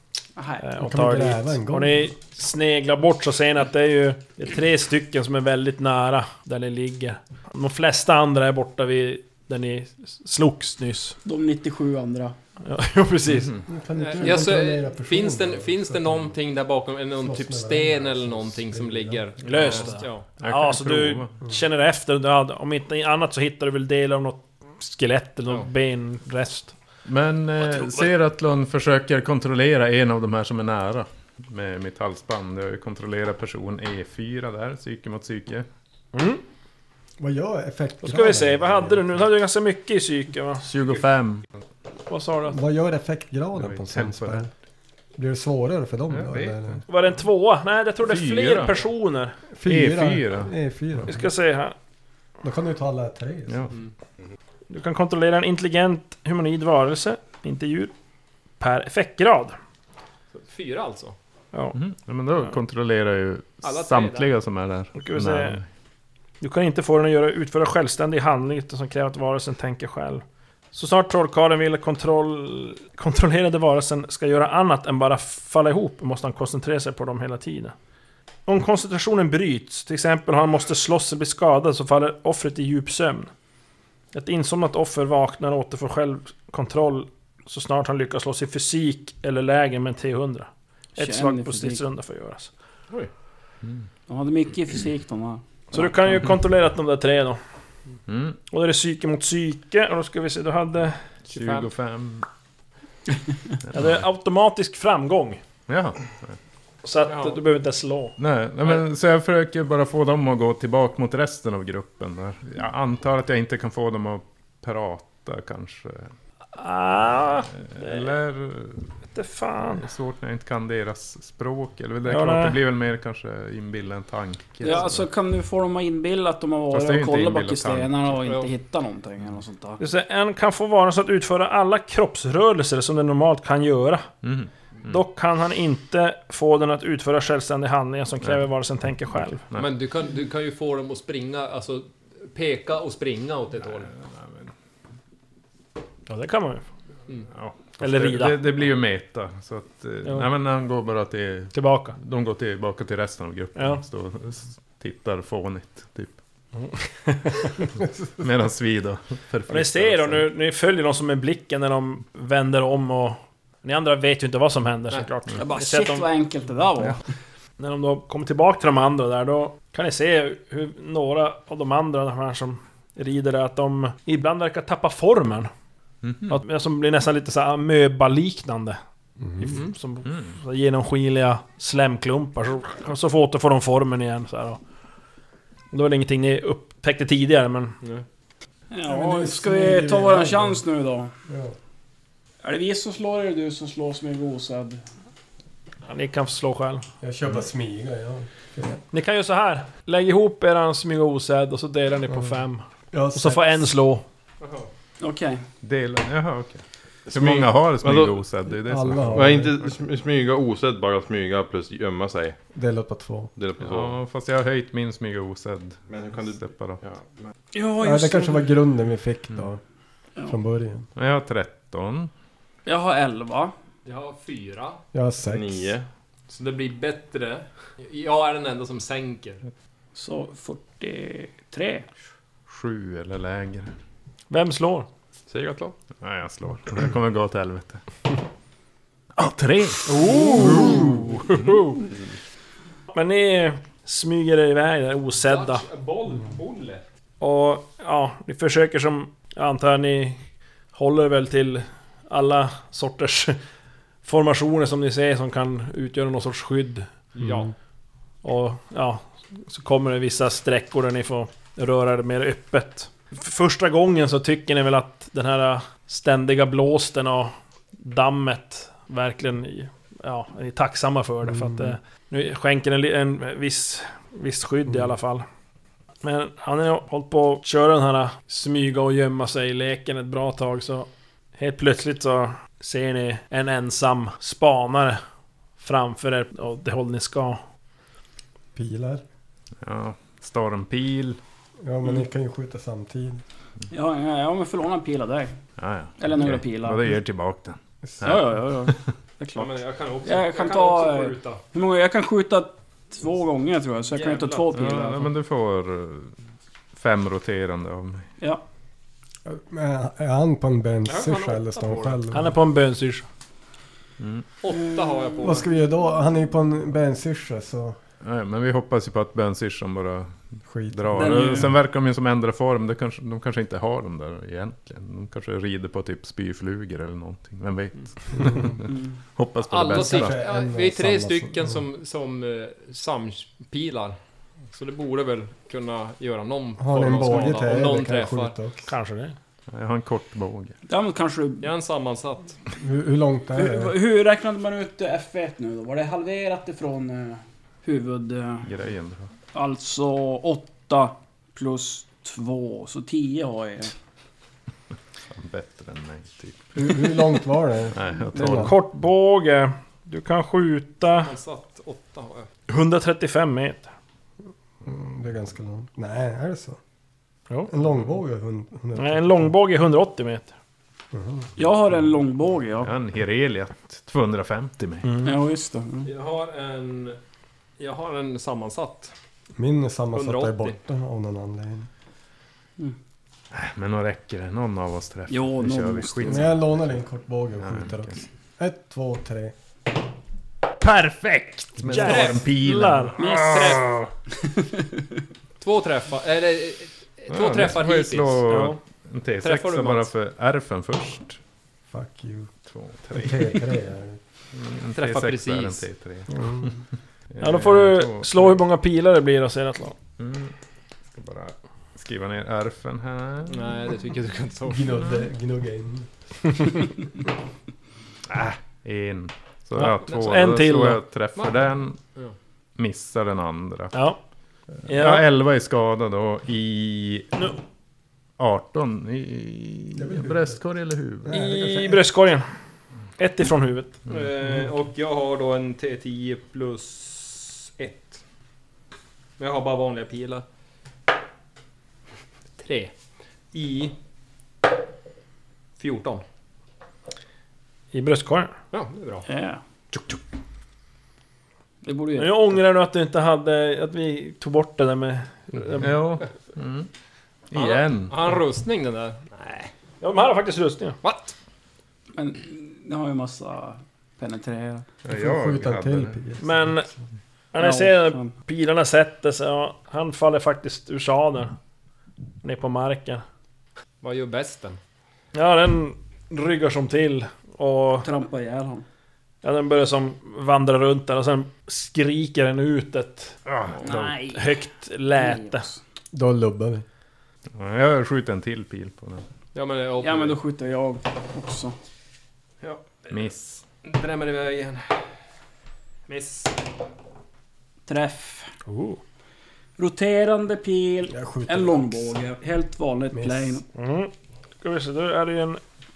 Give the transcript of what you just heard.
Okay. eh, att kan ta väl er gräva en dit. gång. Och ni sneglar bort så ser ni att det är ju det är tre stycken som är väldigt nära där ni ligger. De flesta andra är borta vid Där ni slogs nyss. De 97 andra. Ja, jo, precis. Kan inte Ja, så, Mm. kontrollera finns, personer? det, finns det någonting där bakom? En- Någon Slåss typ med sten varandra. eller någonting som ligger Löst. Ja. Jag Ja, kan så du prova. Mm. känner efter. Ja, Om inte annat så hittar du väl delar av något skelett eller något Ja. benrest. Men eh, ser att Lund försöker kontrollera en av de här som är nära. Med mitt halsband. Jag kontrollerar person E4 där, psyke mot psyke. Mm. Vad gör effektgraden? Då ska vi se, vad hade du nu? Du hade ju ganska mycket i psyke va? 25. Vad sa du? Vad gör Jag effektgraden är på en sån tempo där. spel? Blir det svårare för dem Jag då? vet Eller? Var det en tvåa? Nej, jag tror det är fler Fyra. personer. E4. E4. Vi ska se här. E Då kan du ta alla tre. Ja. Du kan kontrollera en intelligent humanoid varelse, inte djur, per effektgrad. Fyra alltså? Ja. Mhm. Ja, men då kontrollerar jag ju Alla tre samtliga som är där. Då ska vi Nej. se. Du kan inte få den att göra, utföra självständig handling utan som kräver att varelsen tänker själv. Så snart trollkarlen vill att kontroll, kontrollerade varelsen ska göra annat än bara falla ihop måste han koncentrera sig på dem hela tiden. Om koncentrationen bryts, till exempel om han måste slåss eller bli skadad, så faller offret i djup sömn. Ett insomnat offer vaknar och återfår självkontroll så snart han lyckas slå sig i fysik eller läge med en T100. Känn Ett i slag på fysik. stridsrunda får göras. De hade mycket i fysik de här. Så du kan ju kontrollera de där tre då. Mm. Och då är det psyke mot psyke, och då ska vi se, du hade... 25. Ja, det är automatisk framgång. Ja. Så att Ja. du behöver inte ens slå. Nej, nej, men så jag försöker bara få dem att gå tillbaka mot resten av gruppen. Där. Jag antar att jag inte kan få dem att prata kanske. Ah, Eller inte det fan. är svårt när jag inte kan deras språk. Eller det, är Ja, klart, nej. det blir väl mer kanske inbilla en tanke. Ja, alltså kan du få dem att inbilla att de har Fast det är varit ju och inte kollat bak i inbillat han. stenarna och inte Jo. hittat någonting eller något sånt där. Du säger, en kan få varan så att utföra alla kroppsrörelser som den normalt kan göra. Mm. Dock kan han inte få den att utföra självständiga handlingar som kräver varelsen tänker själv. Nej. Men du kan, du kan ju få dem att springa, alltså peka och springa åt ett håll. Ja, det kan man ju. Ja. Eller rida. Det, det, det blir ju meta. Så att, eh, Ja. nej, men han går bara till... Tillbaka. De går tillbaka till resten av gruppen. Ja. Mm. Står och s- tittar fånigt, typ. Medan vi då Och förflyttar ni ser då, oss. nu, ni följer dem som med blicken när de vänder om och... Ni andra vet ju inte vad som händer Nej. såklart. Jag bara Ni ser att shit de- vad enkelt det där var. När de då kommer tillbaka till de andra där, då kan ni se hur några av de andra, de här som rider där, att de ibland verkar tappa formen. Att, men som blir nästan lite så här amöba-liknande. I- Som så här genomskinliga slemklumpar. Så, så får- återfår de formen igen. Så här. då. Det var väl ingenting ni upptäckte tidigare, men... men Ja, det ska smyger vi ta vi våran här. chans nu då? Ja. Är det vi som slår eller du som slår som är osedd? Ja, ni kan slå själv. Jag kör bara smyga, ja. Ni kan ju så här. Lägg ihop eran smyg och osedd och så delar ni på fem. Jag Och så får en slå. Okej. Dela, jaha okej. Hur många har Vadå? smygosedd? Det är det som Alla Men har inte sm- smyga osedd, bara smyga plus gömma sig. delat på två. Dela på två. Ja, fast jag har höjt min smygosedd. Men hur kan du... Separat. Ja. Ja, Ja, just det kanske var det. grunden vi fick då. Mm. Ja. Från början. Men jag har 13. Jag har 11. Jag har fyra. Jag har sex. Nio. Så det blir bättre. Jag är den enda som sänker. Så 43. 7 eller lägre. Vem slår? Säg Gatlan. Nej, jag slår. Det här kommer gå åt helvete. Ah, tre! Men ni smyger er iväg där osedda. Touch a Boll, bolle. Och ja, ni försöker som... Jag antar ni håller väl till alla sorters formationer som ni ser som kan utgöra någon sorts skydd. Mm. Ja. Och ja, så kommer det vissa sträckor där ni får röra er mer öppet. F- Första gången så tycker ni väl att den här ständiga blåsten och dammet verkligen... Ja, ni är tacksamma för det för att det nu skänker en, li- en viss, viss skydd i alla fall. Men han har hållit på att köra den här eh, smyga och gömma sig i leken ett bra tag så helt plötsligt så ser ni en ensam spanare framför er åt det håll ni ska. Pilar. Ja, stormpil. Ja, men Mm. ni kan ju skjuta samtidigt. Ja, ja, ja men förlåna en pil av dig. Ja, ja. Eller några Okej. pilar. Och det ger tillbaka den. Ja, ja, ja. ja. Det Ja, är klart. men jag kan också, Jag kan kan ta, också eh, skjuta. Hur många? Jag kan skjuta två gånger tror jag, så jag kan ju ta Jävlar. två Ja, pilar. men du får eh, fem roterande av mig. Ja. Men är han på en Ja, han bensisch har eller står åtta han på själv? Han är på en bönsyrsa. Mm. Åtta har jag på Vad ska vi göra då? Han är ju på en bensyrsa så Nej, men vi hoppas ju på att bönsyrsan bara skit. drar. Eh, Den är ju- Sen verkar de ju som ändra form. De kanske, de kanske inte har dem där egentligen. De kanske rider på typ spyflugor eller någonting. Vem vet? Mm. Hoppas på det Alla bästa. tycker, Kanske ja, en vi är och tre samma stycken som- som, som eh, sampilar. Så det borde väl kunna göra någon Har ni form en av båge till skada om er? någon Det kan jag träffar. skjuta också. Kanske det. Jag har en kort båge. Däremot kanske du... Jag är en sammansatt. Hur, hur långt är det? Hur, hur räknade man ut eh, F1 nu då? Var det halverat ifrån eh, huvud... Eh, Grejen. då. alltså 8 plus 2, så 10 har jag. Fan, Bättre än mig typ. Hur, hur långt var det? Nej, jag Det tar var- den. Kortbåge. Du kan skjuta Sammansatt åtta har jag. 135 meter. Mm, Det är ganska långt. Nej, är det så? Jo. En långbåge är hund- hundra- Nej, en långbåge är 180 meter. Jag har en långbåge, Jag ja. har en Hireliat 250 med. Ja, just det. Mm. Jag har en... Jag har en sammansatt. Min är sammansatta är 180. borta av någon anledning. Men då räcker det. Någon av oss träffar. Jo, Nu någon kör vi. måste- Men Skitsamma. jag lånar din kortbåge och Ja, skjuter okej. också. Ett, två, tre. Perfekt! Med Jävlar. stormpilen. Missträff! två träffar, eller... eh, Två Ja, träffar nu får jag hittills. slå Ja. En Träffar du T6 bara Mats? för ärfen först. Fuck you. Två, tre. T3 är det. En Träffa T6 precis. är en Eh, T3. Mm. Ja, Eh, då får du slå hur många pilar det blir och se att Mm. Ska bara skriva ner ärfen här. Nej, det tycker jag du kan ta. Gnudde, gnugga in. En. Så Ja, jag har två. så en Då till slår då. Jag träffar Ja. den. Ja. Missar den andra. Ja. Jag har ja. 11 i skada då i... Nu. 18 i bröstkorg eller huvud. I bröstkorgen. Ett ifrån huvudet. Eh, och jag har då en T10 plus 1. Men jag har bara vanliga pilar. 3. I... 14. I bröstkorgen. Ja, det är bra. Ja. Det borde ju... Nu ångrar du att du inte hade... Att vi tog bort det där med... Ja. Mm. Igen. Har han rustning den där? Ja, de här har faktiskt rustningar. What? Men det har ju massa penetrerat. Du får skjuta en hade till det. pil. Men... När ni ser att pilarna sätter sig och han faller faktiskt ur sadeln. Ner på marken. Vad gör bästen? Ja, den ryggar som till. Och Trampa ihjäl honom. ja, den börjar som vandra runt där och sen skriker den ut ett Nej. högt läte. Då lubbar vi. Ja, Jag skjuter en till pil på den. Ja men, jag Ja men då skjuter jag också. Miss. drämmer iväg igen. Miss. Träff. Oh. Roterande pil. Jag skjuter. En långbåge. Helt vanligt Miss. plain. Mm. Ska vi se, då är det ju en...